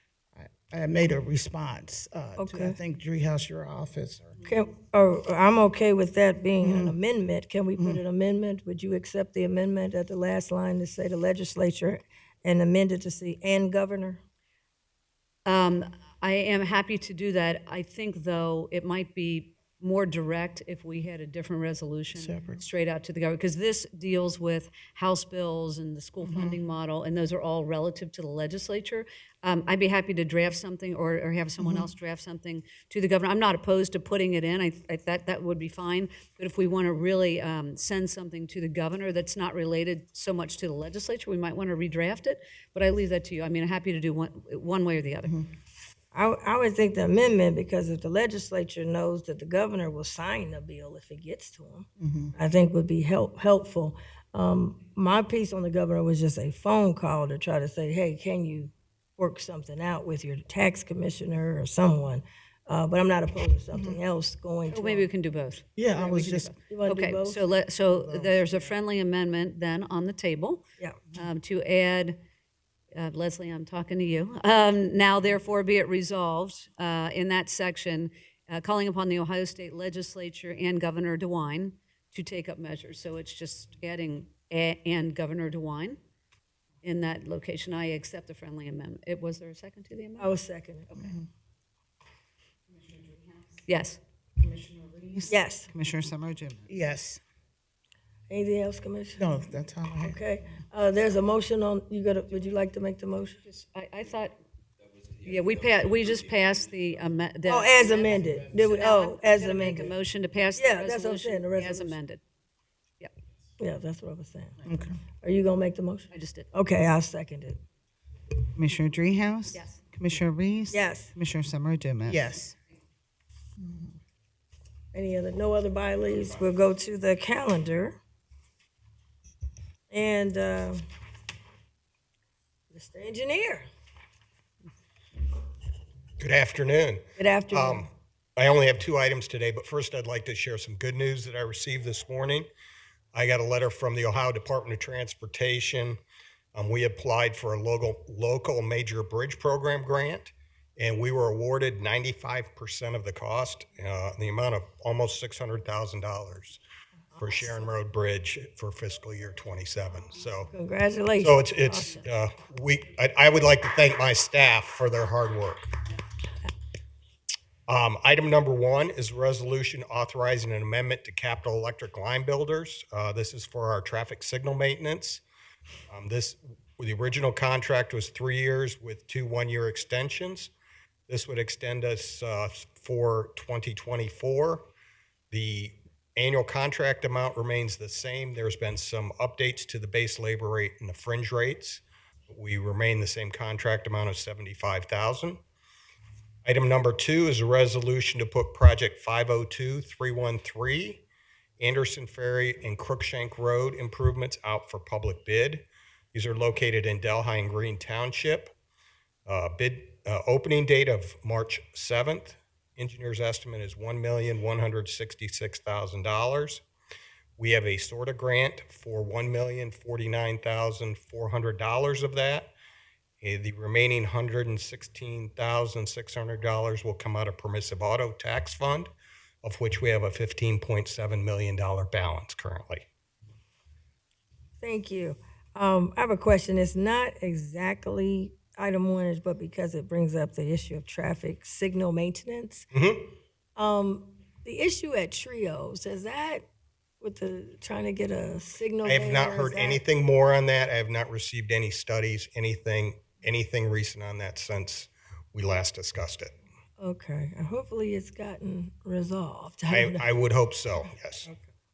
I, I made a response, uh, to, I Okay. think, Dreehouse, your office. or- Can, or, or I'm okay with that being an amendment. Can we put an amendment? Would you accept the amendment at the last line to say the legislature and amend it to see and governor? Um, I am happy to do that. I think, though, it might be more direct if we had a different resolution straight out to the government, because this deals with House bills and the school funding model, and those are all relative to the legislature. Um, I'd be happy to draft something or, or have someone else draft something to the governor. I'm not opposed to putting it in. I, I that that would be fine. But if we want to really um, send something to the governor that's not related so much to the legislature, we might want to redraft it. But I leave that to you. I mean, I'm happy to do one one way or the other. I, w- I would think the amendment, because if the legislature knows that the governor will sign the bill if it gets to him, I think would be help, helpful. Um, my piece on the governor was just a phone call to try to say, hey, can you work something out with your tax commissioner or someone? Uh, but I'm not opposed to something else going to. Well, maybe we can do both. Yeah, I was just, You wanna do Okay, both? so let, so there's a friendly amendment then on the table. Yeah. um, To add, uh, Leslie, I'm talking to you. Um, Now therefore be it resolved uh, in that section, uh, calling upon the Ohio State Legislature and Governor DeWine to take up measures. So it's just adding a- and Governor DeWine in that location. I accept the friendly amendment. It- Was there a second to the amendment? I was second. Okay. Yes. Yes. Commissioner Summer Dumas. yes, Anything else, Commissioner? no, that's all I had. Okay, uh, there's a motion on, you gotta, would you like to make the motion? I, I thought, yeah, we passed, we just passed the amendment. Oh, as amended, Did we- oh, as gonna make a amended, motion to pass the Yeah, that's what I'm saying, resolution the as resolution. amended. yeah, that's what I was saying. Okay. Are you gonna make the motion? I just did. Okay, I'll second it. Commissioner Dreehouse? Yes. Commissioner Reese? Yes, Commissioner Summer Dumas. Yes, any other, no other by leaves, we'll go to the calendar. And, uh, Mr. Engineer, Good afternoon. good afternoon. I only have two items today, but first I'd like to share some good news that I received this morning. I got a letter from the Ohio Department of Transportation. Um, we applied for a local, local major bridge program grant, and we were awarded 95% of the cost, uh, the amount of almost $600,000 for Sharon Road Bridge for fiscal year 27. So, Congratulations. so it's, it's uh, we, I, I would like to thank my staff for their hard work. Um, Item number one is a resolution authorizing an amendment to capital electric line builders. Uh, This is for our traffic signal maintenance. Um, This, the original contract was three years with two one-year extensions. This would extend us uh, for 2024. The annual contract amount remains the same. There's been some updates to the base labor rate and the fringe rates. We remain the same contract amount of 75,000. Item number two is a resolution to put project 502-313 Anderson Ferry and Crookshank Road improvements out for public bid. These are located in Delhi and Green Township. Uh, Bid, uh, opening date of March 7th. Engineer's estimate is $1,166,000. We have a SORTA grant for $1,049,400 of that. Eh, The remaining $116,600 will come out of permissive auto tax fund, of which we have a $15.7 million balance currently. Thank you. Um, I have a question. It's not exactly item one, is but because it brings up the issue of traffic signal maintenance. Mm-hmm. Um, the issue at trios, is that with the, trying to get a signal? I have not there, Oh, is heard that- anything more on that. I have not received any studies, anything, anything recent on that since we last discussed it. Okay, and hopefully it's gotten resolved. I don't I, know. I would hope so, yes.